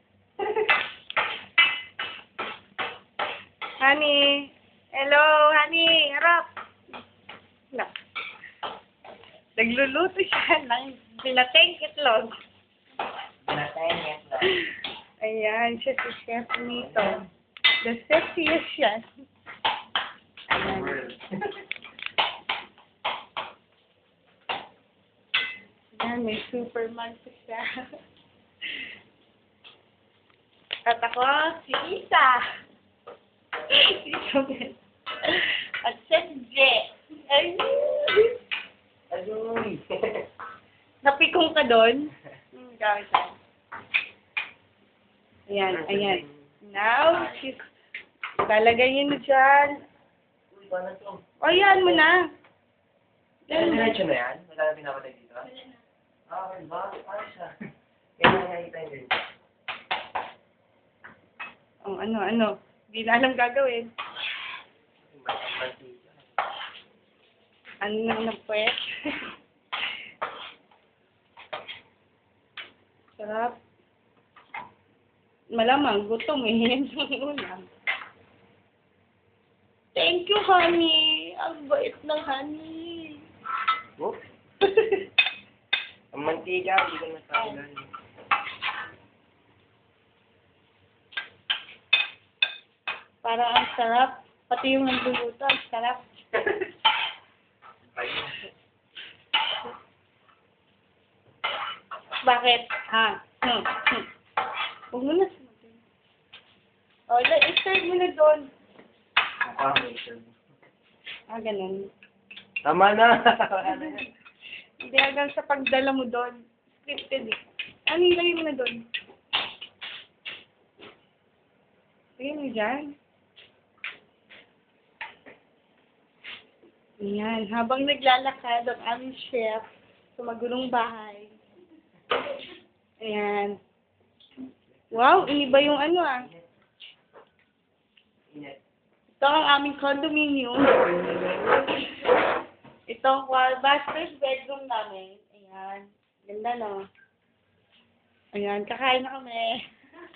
honey. Hello, honey. Harap. Na. Nagluluto siya ng binateng itlog. Natayang lang. Ayan, siya si Chef Nito. The sexiest chef. Ayan. Ayan, may Superman siya. At ako, si Isa. Isa Ben. At siya si Je. Ay, napikong ka doon? Hmm, gawin ka. Ayan, ayan. Now, she's... Lalagay niyo na dyan. Uy, paano to? O, yan mo na. Mo. diretso na yan? Wala na pinapatay dito? Ah, okay ba? Paano siya? Kaya nakikita yung. Oh, ano, ano. Hindi na alam gagawin. Ano na na pwet? Sarap. Malamang, gutom eh. Ulam. Thank you, honey. Ang bait ng honey. Oh, ang mantika, hindi ko nasabihan. Parang ang sarap. Pati yung nagluluto, ang sarap. Bakit? Ha? Hmm. Hmm. Huwag mo na sumagot. O, la- i-serve mo na doon. Ah, ganun. Tama na! Wala na yan. Hindi hanggang sa pagdala mo doon. Scripted eh. Ano ilagay mo na doon? Lagay mo dyan. Ayan. Habang naglalakad ang aming chef sa magulong bahay. Ayan. Wow, iniba yung ano ah. Ito ang aming condominium. Ito ang kwa- master's bedroom namin. Ayan. Ganda no? Ayan, kakain na kami.